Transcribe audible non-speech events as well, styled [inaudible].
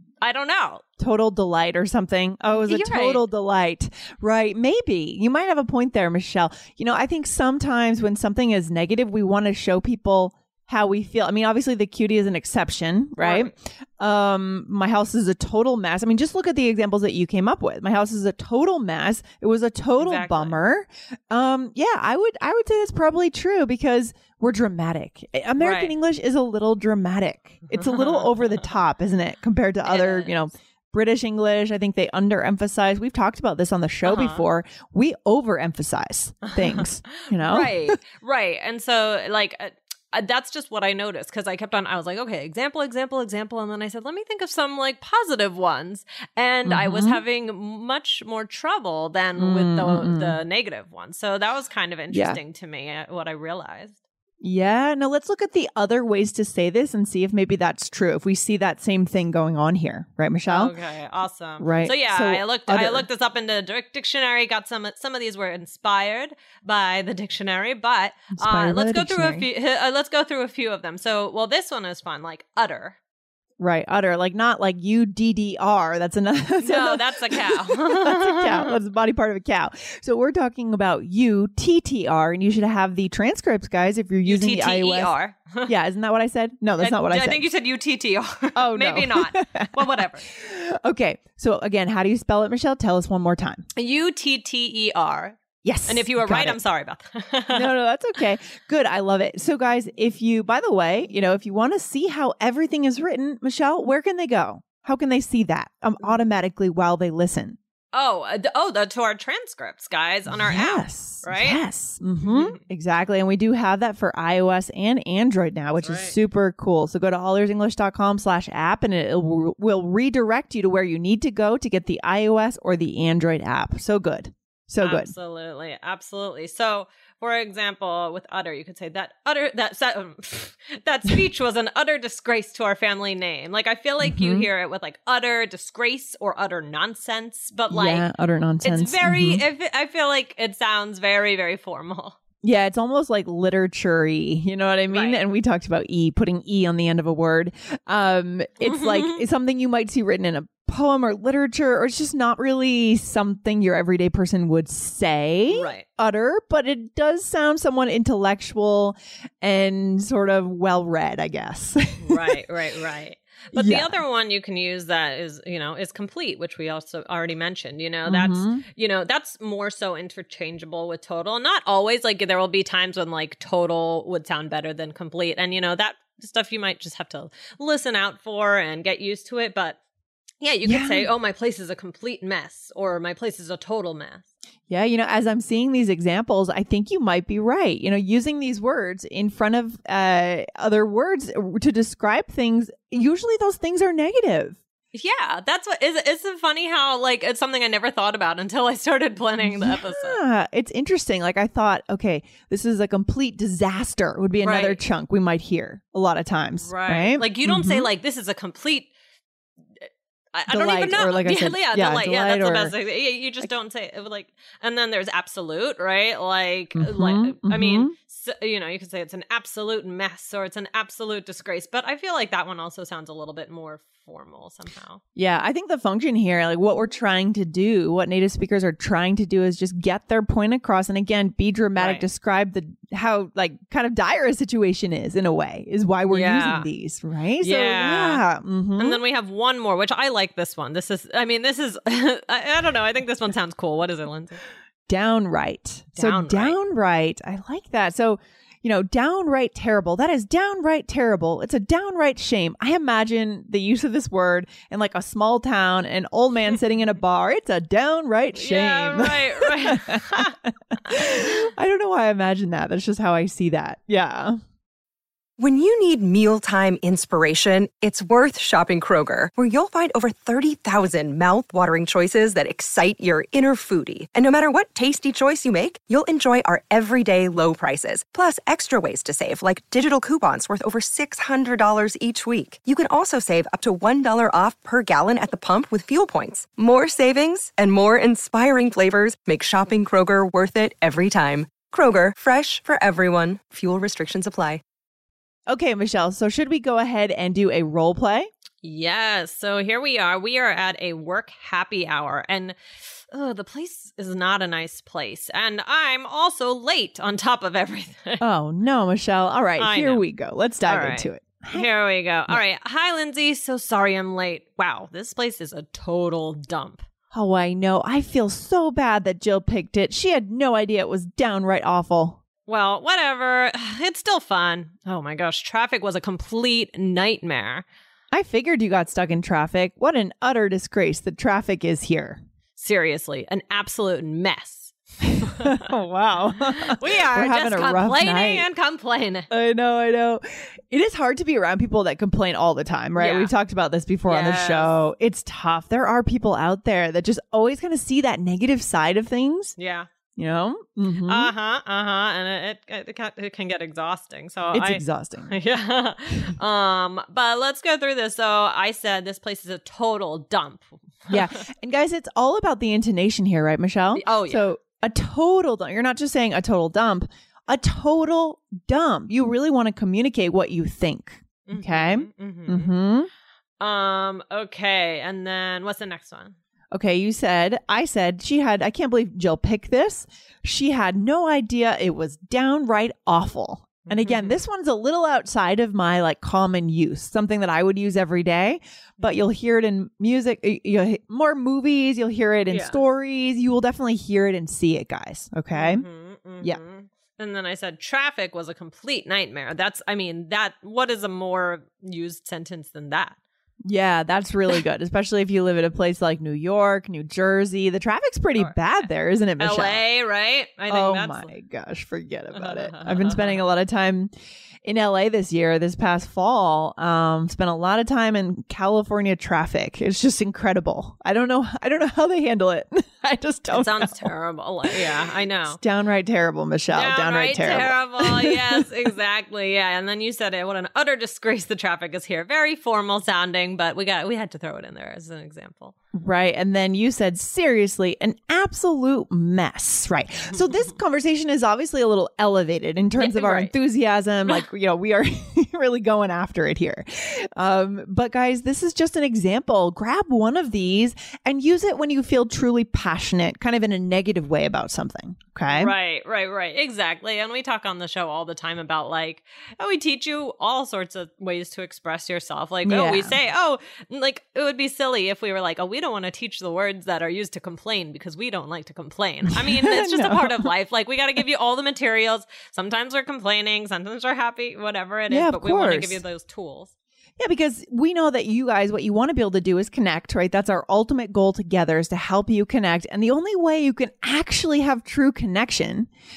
I don't know. Total delight or something. Oh, it was a You're right. total delight. Right. Maybe. You might have a point there, Michelle. You know, I think sometimes when something is negative, we want to show people how we feel. I mean, obviously the cutie is an exception, right? Um, my house is a total mess. I mean, just look at the examples that you came up with. My house is a total mess. It was a total Exactly. bummer. Um, yeah, I would I would say that's probably true because we're dramatic. American Right. English is a little dramatic. It's a little over the [laughs] top, isn't it, compared to other, you know. British English. I think they underemphasize. We've talked about this on the show Uh-huh. before. We overemphasize things, [laughs] you know? right right and so like uh, that's just what i noticed because i kept on i was like okay example example example and then i said let me think of some like positive ones and i was Mhm. having much more trouble than with the, Mm-mm. the negative ones so that was kind of interesting to me uh, what i realized Yeah. Now let's look at the other ways to say this and see if maybe that's true. If we see that same thing going on here, right, Michelle? okay awesome Right. so yeah So i looked i looked this up into Dic- dictionary got some some of these were inspired by the dictionary but uh, let's the go through a few [laughs] uh, let's go through a few of them so well this one is fun like utter Right. Utter. Like not like U D D R. That's another. [laughs] That's No, another- that's a cow. [laughs] that's a cow. That's the body part of a cow. So we're talking about U T T R, and you should have the transcripts, guys, if you're using the iOS. [laughs] Yeah, isn't that what I said? No, that's not what I, said. I think you said U-T-T-R. Oh. Maybe not. Well, whatever. okay. So again, how do you spell it, Michelle? Tell us one more time. U-T-T-E-R. Yes. And if you were right, it. I'm sorry about that. [laughs] no, no, that's okay. Good. I love it. So, guys, if you, by the way, you know, if you want to see how everything is written, Michelle, where can they go? How can they see that um, automatically while they listen? Oh, uh, oh, the, to our transcripts, guys, on our yes, app, right? Yes, mm-hmm. exactly. And we do have that for iOS and Android now, which That's is right. super cool. So go to allearsenglish.com slash app and it will, will redirect you to where you need to go to get the iOS or the Android app. So good. So good. Absolutely, absolutely. So, for example, with utter, you could say that utter that that, um, [laughs] that speech was an utter disgrace to our family name. Like I feel like you Mhm. hear it with like utter disgrace or utter nonsense, but like yeah, utter nonsense. it's very. Mhm. If I feel like it sounds very very formal. Yeah, it's almost like literature You know what I mean? Right. And we talked about E, putting E on the end of a word. Um, it's like [laughs] it's something you might see written in a poem or literature, or it's just not really something your everyday person would say, Right. utter, but it does sound somewhat intellectual and sort of well read, I guess. [laughs] right, right, right. But Yeah. the other one you can use that is, you know, is complete, which we also already mentioned. You know, that's Mhm. you know, that's more so interchangeable with total. Not always like there will be times when like total would sound better than complete. And you know, that stuff you might just have to listen out for and get used to it, but yeah, you Yeah. could say, "Oh, my place is a complete mess," or "My place is a total mess." Yeah, you know, as I'm seeing these examples, I think you might be right. You know, using these words in front of uh, other words to describe things, usually those things are negative. Yeah, that's what is. Isn't funny how like it's something I never thought about until I started planning the episode. It's interesting. Like I thought, okay, this is a complete disaster. Would be another Right. chunk we might hear a lot of times, right? Like you don't say Mhm. like this is a complete. I, I don't even know. or like [laughs] I yeah, said, yeah, yeah, delight. Yeah, that's delight the best. thing. You just don't say it. Like, and then there's absolute, right? Like, Mhm, like I mean, mhm. so, you know, you could say it's an absolute mess or it's an absolute disgrace. But I feel like that one also sounds a little bit more formal somehow. Yeah, I think the function here, like what we're trying to do, what native speakers are trying to do is just get their point across and again be dramatic, Right. describe the how like kind of dire a situation is in a way, is why we're Yeah. using these, right? Yeah. So yeah. mhm. And then we have one more, which I like this one. This is, I mean, this is, [laughs] I, I don't know. I think this one sounds cool. What is it, Lindsay? Downright. So Downright. downright, I like that. So you know, downright terrible. That is downright terrible. It's a downright shame. I imagine the use of this word in like a small town, an old man sitting in a bar. It's a downright [laughs] shame. Yeah, right, right. [laughs] I don't know why I imagine that. That's just how I see that. Yeah. When you need mealtime inspiration, it's worth shopping Kroger, where you'll find over 30,000 mouthwatering choices that excite your inner foodie. And no matter what tasty choice you make, you'll enjoy our everyday low prices, plus extra ways to save, like digital coupons worth over $600 each week. You can also save up to $1 off per gallon at the pump with fuel points. More savings and more inspiring flavors make shopping Kroger worth it every time. Kroger, fresh for everyone. Fuel restrictions apply. Okay, Michelle. So should we go ahead and do a role play? Yes. So here we are. We are at a work happy hour, and oh, the place is not a nice place. And I'm also late on top of [laughs] everything. Oh no, Michelle. All right, I here know. we go. Let's dive right. into it. Here we go. All right. Hi, Lindsay. So sorry I'm late. Wow, this place is a total dump. Oh, I know. I feel so bad that Jill picked it. She had no idea it was downright awful. Well, whatever. [sighs] It's still fun. Oh my gosh, traffic was a complete nightmare. I figured you got stuck in traffic. What an utter disgrace the traffic is here. Seriously, an absolute mess. [laughs] oh wow. [laughs] We are having just a rough complaining night. and complaining. I know, I know. It is hard to be around people that complain all the time, right? Yeah. We've talked about this before on the show. It's tough. There are people out there that just always kind of see that negative side of things, Yeah. You know? Mhm. Uh huh. Uh huh. And it, it it can, it can get exhausting. So it's I, exhausting. [laughs] yeah. [laughs] um. But let's go through this. So I said this place is a total dump. yeah. [laughs] And guys, it's all about the intonation here, right, Michelle? Oh, yeah. So a total dump. You're not just saying a total dump, a total dump. You really want to communicate what you think. Okay. hmm Mm-hmm. Um. Okay. And then what's the next one? Okay, you said, I said she had, I can't believe Jill picked this. She had no idea it was downright awful. And again, Mhm. this one's a little outside of my like common use, something that I would use every day, but you'll hear it in music, you'll more movies, you'll hear it in Yeah. stories, you will definitely hear it and see it, guys. Okay. Mhm, Yeah. mhm. And then I said traffic was a complete nightmare. That's. I mean that. What is a more used sentence than that? Yeah, that's really [laughs] good, especially if you live in a place like New York, New Jersey. The traffic's pretty Or- bad there, isn't it, Michelle? LA, right? I think oh my gosh, forget about it. I've been spending a [laughs] lot of time in LA this year, this past fall. Um, spent a lot of time in California traffic. It's just incredible. I don't know. I don't know how they handle it. [laughs] [laughs] I just don't. It sounds know. terrible. Yeah, I know. It's downright terrible, Michelle. Downright, terrible. [laughs] yes, exactly. Yeah, and then you said it. What an utter disgrace the traffic is here. Very formal sounding, but we got we had to throw it in there as an example. Right. And then you said, seriously, an absolute mess. Right. So this [laughs] conversation is obviously a little elevated in terms Yeah, of our right. enthusiasm. Like, you know, we are really going after it here. Um, but guys, this is just an example. Grab one of these and use it when you feel truly passionate, kind of in a negative way about something. Okay. Right, right, right. Exactly. And we talk on the show all the time about like, oh, we teach you all sorts of ways to express yourself. Like, oh, we say, oh, like it would be silly if we were like, oh, we don't want to teach the words that are used to complain because we don't like to complain. I mean, [laughs] it's just a part of life. Like, we got to give you all the materials. Sometimes we're complaining, sometimes we're happy, whatever it is, Yeah, but we want to give you those tools. Yeah, because we know that you guys, what you want to be able to do is connect, right? That's our ultimate goal together is to help you connect. And the only way you can actually have true connection